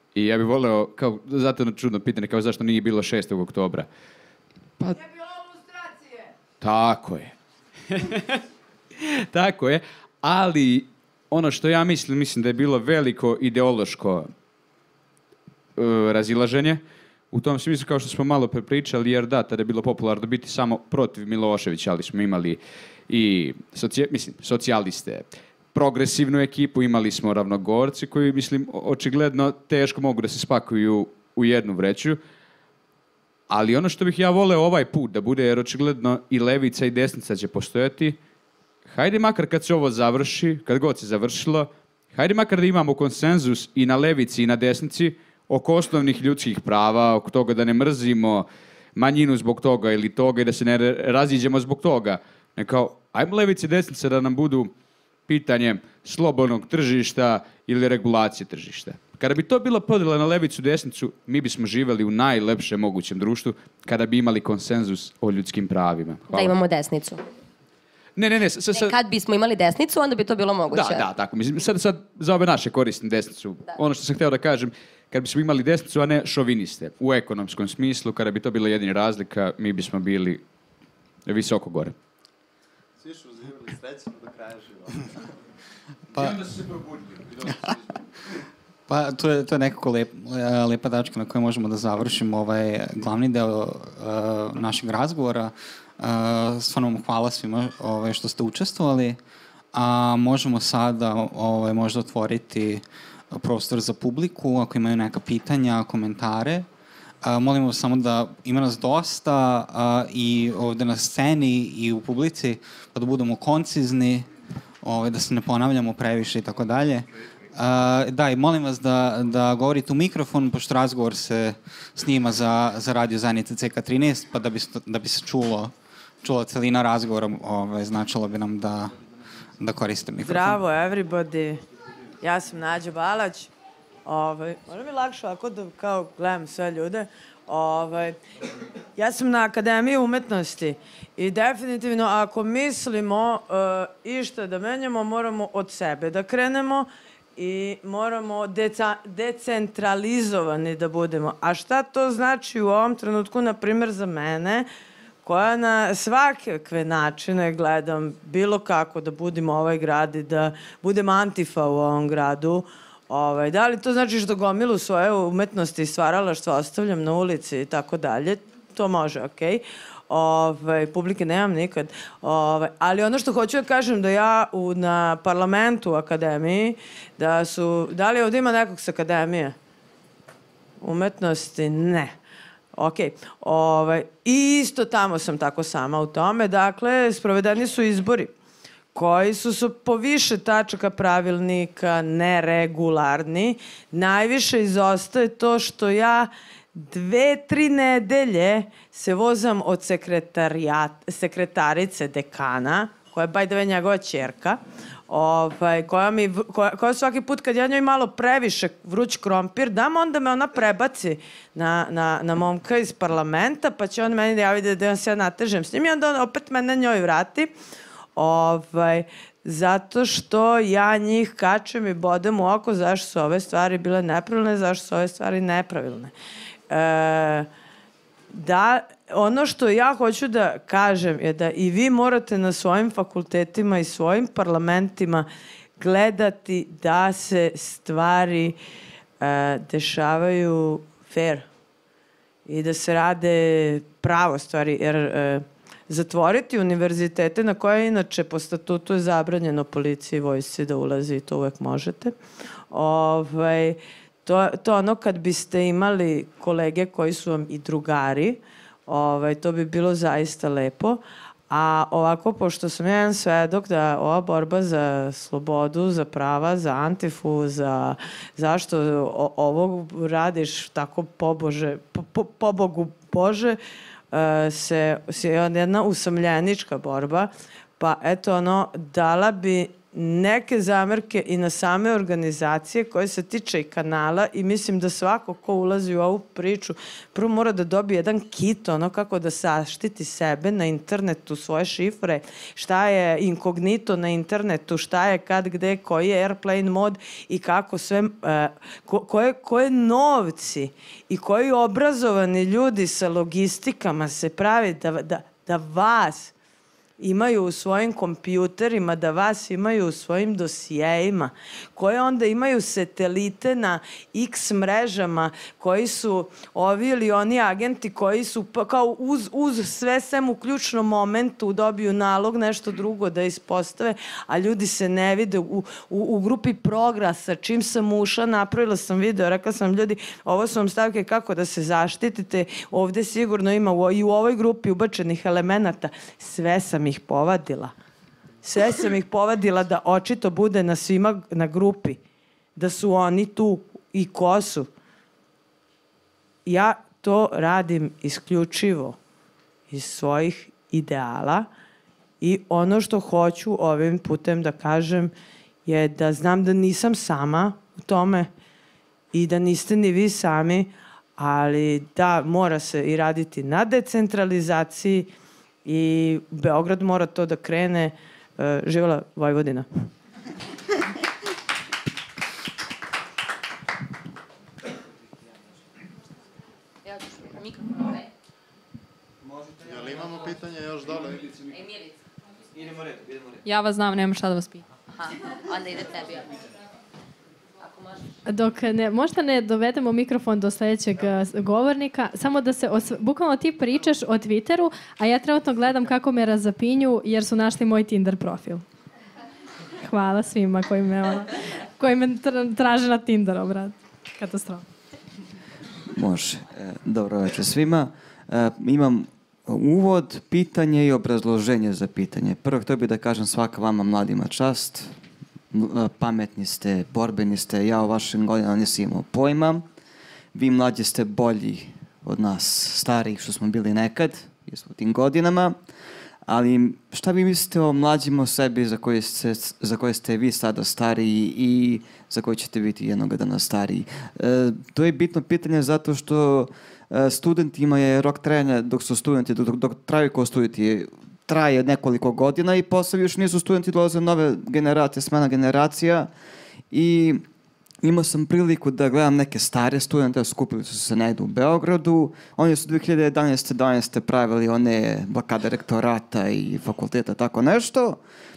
i ja bih voleo, kao, zato jedno čudno pitanje, kao zašto nije bilo 6. oktobra. Pa, je bilo lustracije. tako je. tako je, ali ono što ja mislim, mislim da je bilo veliko ideološko e, razilaženje, u tom smislu kao što smo malo prepričali, jer da, tada je bilo popularno biti samo protiv Miloševića, ali smo imali i socija, mislim, socijaliste, progresivnu ekipu, imali smo ravnogorci koji, mislim, očigledno teško mogu da se spakuju u jednu vreću, ali ono što bih ja voleo ovaj put da bude, jer očigledno i levica i desnica će postojati, hajde makar kad se ovo završi, kad god se završilo, hajde makar da imamo konsenzus i na levici i na desnici oko osnovnih ljudskih prava, oko toga da ne mrzimo manjinu zbog toga ili toga i da se ne raziđemo zbog toga. Ne kao, ajmo levice i desnice da nam budu pitanje slobodnog tržišta ili regulacije tržišta. Kada bi to bila podjela na levicu i desnicu, mi bismo živeli u najlepšem mogućem društvu kada bi imali konsenzus o ljudskim pravima. Da imamo desnicu. Ne, ne, ne, sa, sa, Ne, kad bismo imali desnicu, onda bi to bilo moguće. Da, da, tako. Mislim, sad, sad za ove naše koristim desnicu. Ono što sam hteo da kažem, kad bismo imali desnicu, a ne šoviniste, u ekonomskom smislu, kada bi to bila jedina razlika, mi bismo bili visoko gore. Svi su uživali srećno do kraja života. Pa, pa to je, to je nekako lep, lepa tačka na kojoj možemo da završimo ovaj glavni deo uh, našeg razgovora. Uh, stvarno vam hvala svima ovaj, što ste učestvovali. A možemo sada ovaj, možda otvoriti prostor za publiku, ako imaju neka pitanja, komentare. A, molimo vas samo da ima nas dosta a, i ovde na sceni i u publici, pa da budemo koncizni, ovaj, da se ne ponavljamo previše i tako dalje. A, da, i molim vas da, da govorite u mikrofon, pošto razgovor se snima za, za radio zajednice CK13, pa da bi, da bi se čulo, čula celina razgovora, ovaj, značilo bi nam da, da koriste mikrofon. Zdravo, everybody. Ja sam Nađa Balać. Ovaj, možda mi lakše ako da kao gledam sve ljude. Ovaj, ja sam na Akademiji umetnosti i definitivno ako mislimo uh, išta da menjamo, moramo od sebe da krenemo i moramo deca, decentralizovani da budemo. A šta to znači u ovom trenutku, na primjer za mene, koja na svakakve načine gledam bilo kako da budem ovaj grad i da budem antifa u ovom gradu. Ovaj, da li to znači što gomilu svoje umetnosti i stvaralaštva ostavljam na ulici i tako dalje? To može, okej. Ovaj, publike nemam nikad. Ovaj, ali ono što hoću da kažem da ja u, na parlamentu u akademiji, da su, da li ovdje ima nekog sa akademije? Umetnosti? Ne. Ok. Ovaj, I isto tamo sam tako sama u tome. Dakle, sprovedeni su izbori koji su, su po više tačaka pravilnika neregularni. Najviše izostaje to što ja dve, tri nedelje se vozam od sekretarice dekana, koja je by the way njegova čerka, ovaj, koja, mi, koja, koja svaki put kad ja njoj malo previše vruć krompir dam, onda me ona prebaci na, na, na momka iz parlamenta, pa će on meni da javi da, da se ja natežem s njim i onda on opet mene njoj vrati. Ovaj, zato što ja njih kačem i bodem u oko zašto su ove stvari bile nepravilne, zašto su ove stvari nepravilne. E, da, ono što ja hoću da kažem je da i vi morate na svojim fakultetima i svojim parlamentima gledati da se stvari e, dešavaju fair i da se rade pravo stvari, jer e, zatvoriti univerzitete na koje inače po statutu je zabranjeno policiji i vojsci da ulazi i to uvek možete. Ovaj, to, to ono kad biste imali kolege koji su vam i drugari, ovaj, to bi bilo zaista lepo. A ovako, pošto sam jedan svedok da ova borba za slobodu, za prava, za antifu, za zašto ovo radiš tako pobože, po, po, Bogu Bože, se, se jedna usamljenička borba, pa eto ono, dala bi neke zamerke i na same organizacije koje se tiče i kanala i mislim da svako ko ulazi u ovu priču prvo mora da dobije jedan kit ono kako da saštiti sebe na internetu, svoje šifre, šta je inkognito na internetu, šta je kad, gde, koji je airplane mod i kako sve, uh, ko, koje, koje novci i koji obrazovani ljudi sa logistikama se pravi da, da, da vas imaju u svojim kompjuterima, da vas imaju u svojim dosijejima, koje onda imaju satelite na x mrežama koji su ovi ili oni agenti koji su pa kao uz, uz sve sem u ključnom momentu dobiju nalog nešto drugo da ispostave, a ljudi se ne vide u, u, u grupi prograsa. Čim sam ušla, napravila sam video, rekla sam ljudi, ovo su vam stavke kako da se zaštitite, ovde sigurno ima u, i u ovoj grupi ubačenih elemenata. Sve sam ih povadila. Sve sam ih povadila da očito bude na svima na grupi. Da su oni tu i ko su. Ja to radim isključivo iz svojih ideala i ono što hoću ovim putem da kažem je da znam da nisam sama u tome i da niste ni vi sami, ali da mora se i raditi na decentralizaciji i Beograd mora to da krene. Uh, živjela Vojvodina. Jel imamo pitanje još dole? Idemo red, idemo red. Ja vas znam, nema šta da vas pitam. Aha, onda ide tebi. Dok ne, možda ne dovedemo mikrofon do sledećeg uh, govornika, samo da se, osv... bukvalno ti pričaš o Twitteru, a ja trenutno gledam kako me razapinju jer su našli moj Tinder profil. Hvala svima koji me, koji me tra- traže na Tinderu, brat. Katastrofa. Može. E, dobro večer svima. E, imam uvod, pitanje i obrazloženje za pitanje. Prvo htio bih da kažem svaka vama mladima čast. E, Pametni ste, borbeni ste. Ja o vašim godinama nisam imao pojma. Vi mlađi ste bolji od nas starijih što smo bili nekad, jer smo u tim godinama. Ali šta vi mislite o mlađima o sebi za koje, ste, za koje ste vi sada stariji i za koje ćete biti jednog dana stariji? E, to je bitno pitanje zato što e, studentima je rok trajanja dok su studenti, dok, dok traju kao studenti, traje nekoliko godina i posle još nisu studenti, dolaze nove generacije, smena generacija i imao sam priliku da gledam neke stare studente, skupili su se negde u Beogradu. Oni su 2011. 12. pravili one blokade rektorata i fakulteta, tako nešto.